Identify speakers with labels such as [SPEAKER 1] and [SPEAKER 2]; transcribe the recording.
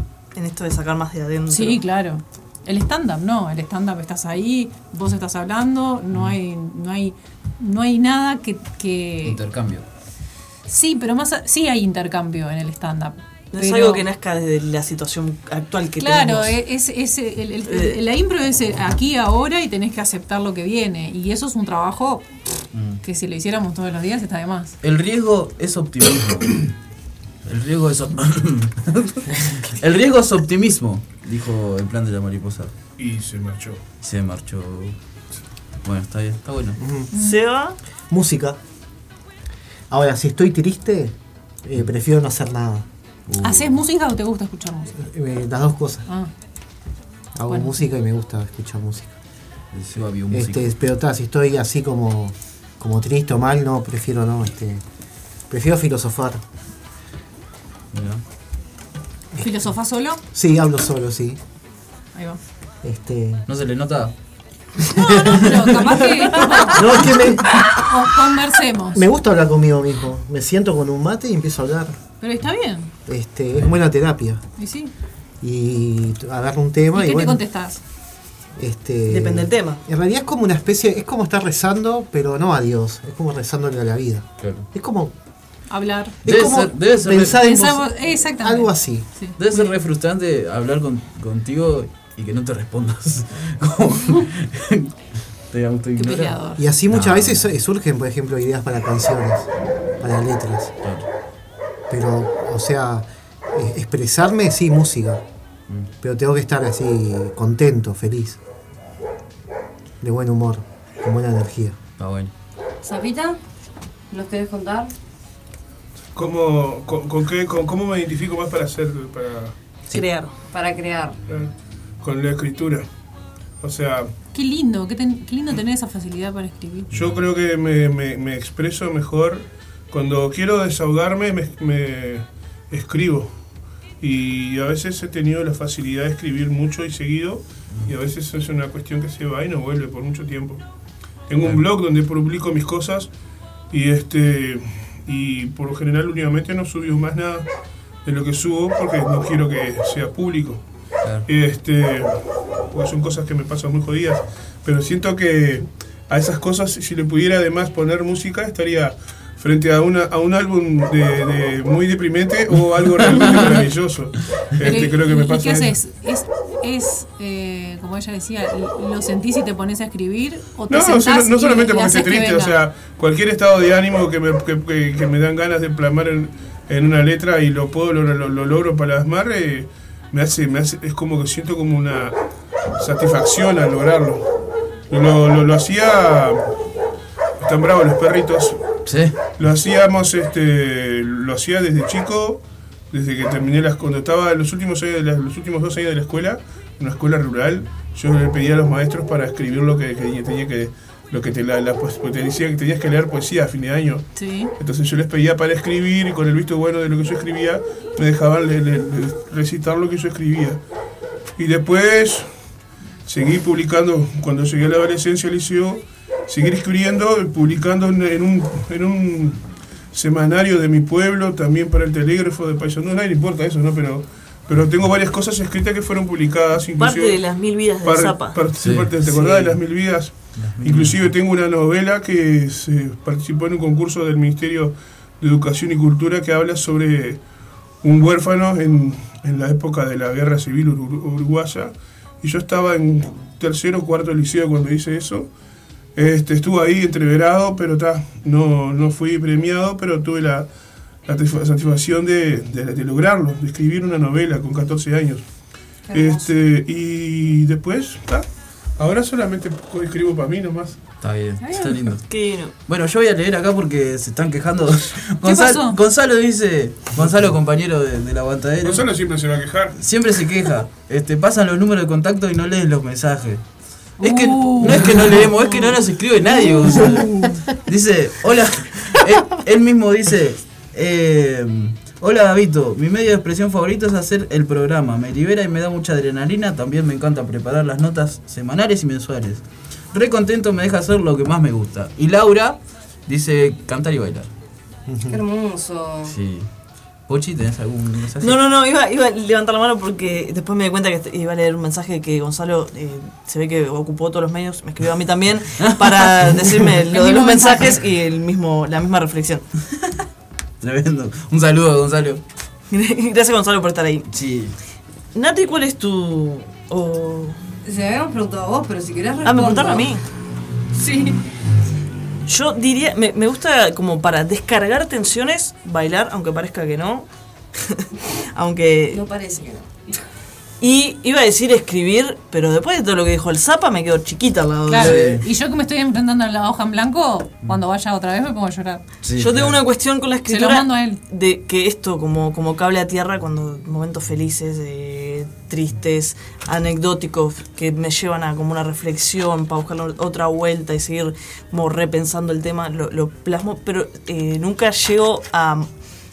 [SPEAKER 1] En esto de sacar más de adentro.
[SPEAKER 2] Sí, claro. El stand-up no, el stand-up estás ahí, vos estás hablando,
[SPEAKER 1] Mm.
[SPEAKER 2] no hay, no hay, no hay nada que, que-
[SPEAKER 3] Intercambio.
[SPEAKER 2] Sí, pero más a- sí hay intercambio en el stand-up.
[SPEAKER 1] No es
[SPEAKER 2] pero-
[SPEAKER 1] algo que nazca desde la situación actual que
[SPEAKER 2] Claro, e,
[SPEAKER 1] tenemos.
[SPEAKER 4] eh,
[SPEAKER 2] es, es- es el- el-
[SPEAKER 1] Eh.
[SPEAKER 2] la impro es el aquí, ahora y tenés que aceptar lo que viene. Y eso es un trabajo que si lo hiciéramos todos los días está de más.
[SPEAKER 3] El riesgo es optimismo. El riesgo es op- El riesgo es optimismo, dijo el plan de la mariposa.
[SPEAKER 5] Y se marchó.
[SPEAKER 3] Se marchó. Bueno, está bien, está bueno.
[SPEAKER 1] ¿Se va?
[SPEAKER 6] Música. Ahora, si estoy triste, eh, prefiero no hacer nada.
[SPEAKER 2] ¿Haces música o te gusta escuchar música?
[SPEAKER 6] Eh, las dos cosas.
[SPEAKER 2] Ah.
[SPEAKER 6] Hago
[SPEAKER 2] Bueno.
[SPEAKER 6] música y me gusta escuchar música.
[SPEAKER 3] El Seba vio música.
[SPEAKER 6] Este, pero ta, si estoy así como, como triste o mal, no, prefiero no. Este, prefiero filosofar.
[SPEAKER 3] Mirá.
[SPEAKER 2] ¿Filosofás solo?
[SPEAKER 6] Sí, hablo solo, sí.
[SPEAKER 2] Ahí va.
[SPEAKER 6] Este,
[SPEAKER 3] ¿No se le nota?
[SPEAKER 2] Pero capaz que
[SPEAKER 6] No, es que me,
[SPEAKER 2] nos conversemos.
[SPEAKER 6] me gusta hablar conmigo mismo. Me siento con un mate y empiezo a hablar.
[SPEAKER 2] Pero está bien.
[SPEAKER 6] Este, es buena terapia.
[SPEAKER 2] ¿Y sí?
[SPEAKER 6] Y t- agarro un tema
[SPEAKER 2] ¿Y
[SPEAKER 6] y,
[SPEAKER 2] qué te
[SPEAKER 6] bueno,
[SPEAKER 2] contestás?
[SPEAKER 6] este,
[SPEAKER 1] Depende del tema.
[SPEAKER 6] En realidad es como una especie, es como estar rezando, pero no a Dios. Es como rezándole a la vida. Es como,
[SPEAKER 2] Hablar.
[SPEAKER 6] es como pensar en
[SPEAKER 2] Pensar
[SPEAKER 6] vos-
[SPEAKER 2] vos- Oh, Exactamente.
[SPEAKER 6] algo así.
[SPEAKER 3] Debe ser re frustrante hablar con- contigo y que no te respondas. Como- te da gusto ignorar.
[SPEAKER 6] Y así muchas
[SPEAKER 3] No.
[SPEAKER 6] veces su- surgen, por ejemplo, ideas para canciones, para letras. Pero, o sea, e- expresarme, sí, música.
[SPEAKER 3] mm.
[SPEAKER 6] Pero tengo que estar así, contento, feliz. De buen humor, con buena energía.
[SPEAKER 3] Está bueno.
[SPEAKER 4] ¿Zapita? ¿Nos querés contar?
[SPEAKER 5] ¿Cómo, con, con qué, con- ¿Cómo me identifico más para hacer, para, eh,
[SPEAKER 1] Crear.
[SPEAKER 4] Para crear.
[SPEAKER 5] con la escritura? O sea,
[SPEAKER 2] Qué lindo, qué, ten- qué lindo tener esa facilidad para escribir.
[SPEAKER 5] yo creo que me, me- me expreso mejor. Cuando quiero desahogarme, me, me escribo. Y a veces he tenido la facilidad de escribir mucho y seguido. Y a veces es una cuestión que se va y no vuelve por mucho tiempo. Tengo un blog donde publico mis cosas y este y por lo general últimamente no subo más nada de lo que subo porque no quiero que sea público. Este, porque son cosas que me pasan muy jodidas, pero siento que a esas cosas si le pudiera además poner música estaría frente a, una, a un álbum de, de muy deprimente o algo realmente maravilloso. Este,
[SPEAKER 2] Pero,
[SPEAKER 5] creo que
[SPEAKER 2] Eh, ¿y-
[SPEAKER 5] me
[SPEAKER 2] y
[SPEAKER 5] pasa
[SPEAKER 2] ¿Qué
[SPEAKER 5] eso.
[SPEAKER 2] haces? ¿Es, es eh, como ella decía, lo sentís y te pones a escribir? ¿O te
[SPEAKER 5] No, no,
[SPEAKER 2] sentás
[SPEAKER 5] solo- no
[SPEAKER 2] y
[SPEAKER 5] solamente
[SPEAKER 2] le
[SPEAKER 5] porque
[SPEAKER 2] haces
[SPEAKER 5] esté
[SPEAKER 2] que
[SPEAKER 5] triste, o
[SPEAKER 2] venga?
[SPEAKER 5] sea, cualquier estado de ánimo que me, que, que- que me dan ganas de plasmar en, en una letra y lo puedo, lo, lo, lo logro plasmar, eh, me, hace, me hace, es como que siento como una satisfacción al lograrlo. Lo, lo, lo hacía. Están bravos los perritos.
[SPEAKER 3] Sí.
[SPEAKER 5] Lo hacíamos, este, lo hacía desde chico, desde que terminé las, cuando estaba en los últimos años de la- los últimos dos años de la escuela, una escuela rural, yo le pedía a los maestros para escribir lo que, que tenía que, lo que te, la, la pues, te decía que tenías que leer poesía a fin de año.
[SPEAKER 2] Sí.
[SPEAKER 5] Entonces yo les pedía para escribir y con el visto bueno de lo que yo escribía, me dejaban le- le- le- recitar lo que yo escribía. Y después seguí publicando, cuando llegué a la adolescencia, al liceo, seguí escribiendo y publicando en, en un, en un semanario de mi pueblo, también para el telégrafo de Paisandú, no, nadie le importa eso, ¿no? Pero, pero tengo varias cosas escritas que fueron publicadas.
[SPEAKER 1] Parte
[SPEAKER 5] inclusive-
[SPEAKER 1] de las mil vidas de
[SPEAKER 5] Par-
[SPEAKER 1] Zapa.
[SPEAKER 5] par-
[SPEAKER 1] Sí.
[SPEAKER 5] parte- ¿Te acordás
[SPEAKER 1] Sí.
[SPEAKER 5] de las mil vidas? Inclusive tengo una novela que se participó en un concurso del Ministerio de Educación y Cultura que habla sobre un huérfano en, en la época de la Guerra Civil Uru- Uruguaya. Y yo estaba en tercero o cuarto liceo cuando hice eso. Este, estuve ahí entreverado, pero ta, no, no fui premiado, pero tuve la, la satisfa- satisfacción de, de- de lograrlo, de escribir una novela con 14 años.
[SPEAKER 7] Qué hermoso.
[SPEAKER 5] Este, y después, ta, ahora solamente escribo para mí nomás.
[SPEAKER 3] Está bien, está lindo.
[SPEAKER 1] Qué no.
[SPEAKER 3] Bueno, yo voy a leer acá porque se están quejando. Gonzalo,
[SPEAKER 5] pasó?
[SPEAKER 3] Gonzalo dice, Gonzalo compañero de, del aguantadero.
[SPEAKER 5] Gonzalo siempre se va a quejar.
[SPEAKER 3] Siempre se queja. Este, pasan los números de contacto y no leen los mensajes. Es que no es que no leemos, es que no nos escribe nadie, Gonzalo. Dice, hola. Él, él mismo dice, eh, hola Gabito, mi medio de expresión favorito es hacer el programa. Me libera y me da mucha adrenalina. También me encanta preparar las notas semanales y mensuales. Re contento me deja hacer lo que más me gusta. Y Laura dice, cantar y bailar.
[SPEAKER 4] Qué hermoso.
[SPEAKER 3] Sí. Pochi, ¿tenés algún mensaje?
[SPEAKER 1] No, no, no, iba, iba a levantar la mano porque después me di cuenta que este, iba a leer un mensaje que Gonzalo eh, se ve que ocupó todos los medios, me escribió a mí también para decirme
[SPEAKER 3] El
[SPEAKER 1] lo de
[SPEAKER 3] mismo
[SPEAKER 1] los mensajes y el mismo, la misma reflexión.
[SPEAKER 3] Tremendo. Un saludo, Gonzalo.
[SPEAKER 1] Gracias Gonzalo por estar ahí.
[SPEAKER 3] Sí.
[SPEAKER 1] Nati, ¿cuál es tu... o-
[SPEAKER 4] Se habíamos preguntado a vos, pero si querés
[SPEAKER 1] Ah, me
[SPEAKER 4] respondo.
[SPEAKER 1] preguntaron a mí.
[SPEAKER 4] Sí.
[SPEAKER 1] Yo diría, me, me gusta como para descargar tensiones, bailar, aunque parezca que no. aunque...
[SPEAKER 4] No parece que no.
[SPEAKER 1] Y iba a decir escribir, pero después de todo lo que dijo el Zapa me quedo chiquita al lado de-
[SPEAKER 2] Claro. Y yo que me estoy enfrentando a la hoja en blanco, cuando vaya otra vez me pongo a llorar.
[SPEAKER 1] Yo tengo una cuestión con la
[SPEAKER 2] Se lo
[SPEAKER 1] escritura
[SPEAKER 2] mando a
[SPEAKER 1] de que esto, como, como cable a tierra, cuando momentos felices, eh, tristes, anecdóticos, que me llevan a como una reflexión para buscar otra vuelta y seguir como repensando el tema, lo, lo plasmo, pero eh, nunca llego a